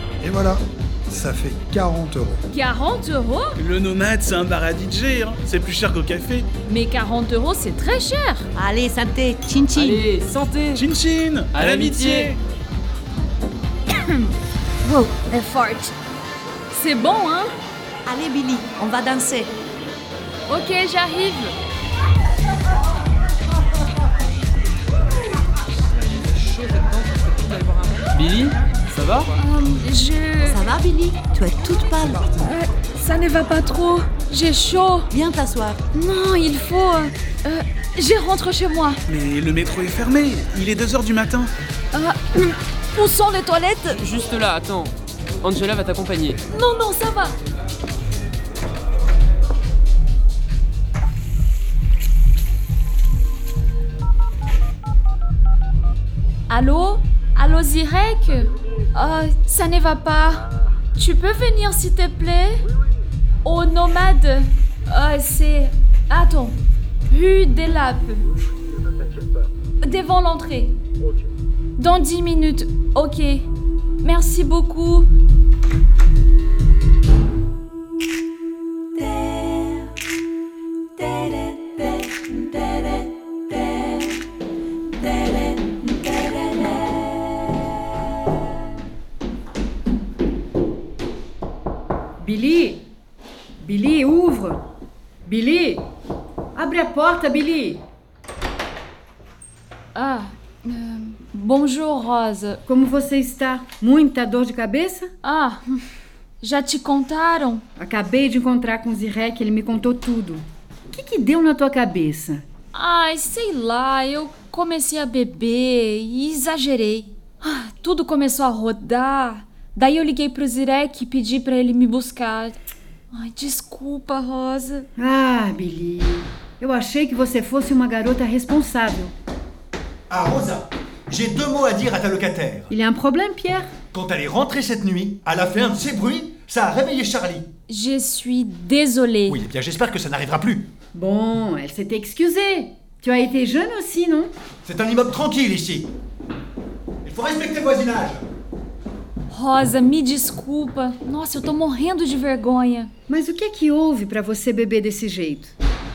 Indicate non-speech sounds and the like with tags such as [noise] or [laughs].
Et voilà, ça fait 40 euros. 40 euros Le nomade, c'est un bar à DJ. hein. C'est plus cher qu'au café. Mais 40 euros, c'est très cher. Allez, santé, chin chin. Chin chin, à l'amitié. C'est bon, hein Allez, Billy, on va danser. Ok, j'arrive. Billy, ça va Je... Ça va, Billy Tu es toute pâle. Ça ne va pas trop. J'ai chaud. Viens t'asseoir. Non, il faut... euh, euh, je rentre chez moi. Mais le métro est fermé. Il est 2h du matin. Où sont les toilettes Juste là, attends. Angela va t'accompagner. Non, non, ça va. Allô Allô Zirek Oh, ça ne va pas. Tu peux venir s'il te plaît Au nomade. Euh, c'est... Attends. Rue des Lapes. Devant l'entrée. Dans 10 minutes. Ok. Merci beaucoup. Billy Billy, ouvre Billy Abre a porta, Billy Ah, bonjour Rose. Como você está? Muita dor de cabeça? Ah, [laughs] já te contaram? Acabei de encontrar com o Zirek, ele me contou tudo. O que, que deu na tua cabeça? Ai, sei lá, eu comecei a beber e exagerei. Ah, tudo começou a rodar. Daí eu liguei pro Zirek e pedi pra ele me buscar. Ai, desculpa, Rosa. Ah, Billy, eu achei que você fosse uma garota responsável. Ah, Rosa, j'ai deux mots à dire à ta locataire. Il y a un problème, Pierre Quand elle est rentrée cette nuit, elle a fait un de ces bruits, ça a réveillé Charlie. Je suis désolée. Oui, eh bien j'espère que ça n'arrivera plus. Bon, elle s'est excusée. Tu as été jeune aussi, non C'est un immeuble tranquille ici. Il faut respecter le voisinage. Rosa, me desculpa. Nossa, eu tô morrendo de vergonha. Mas o que é que houve pra você beber desse jeito?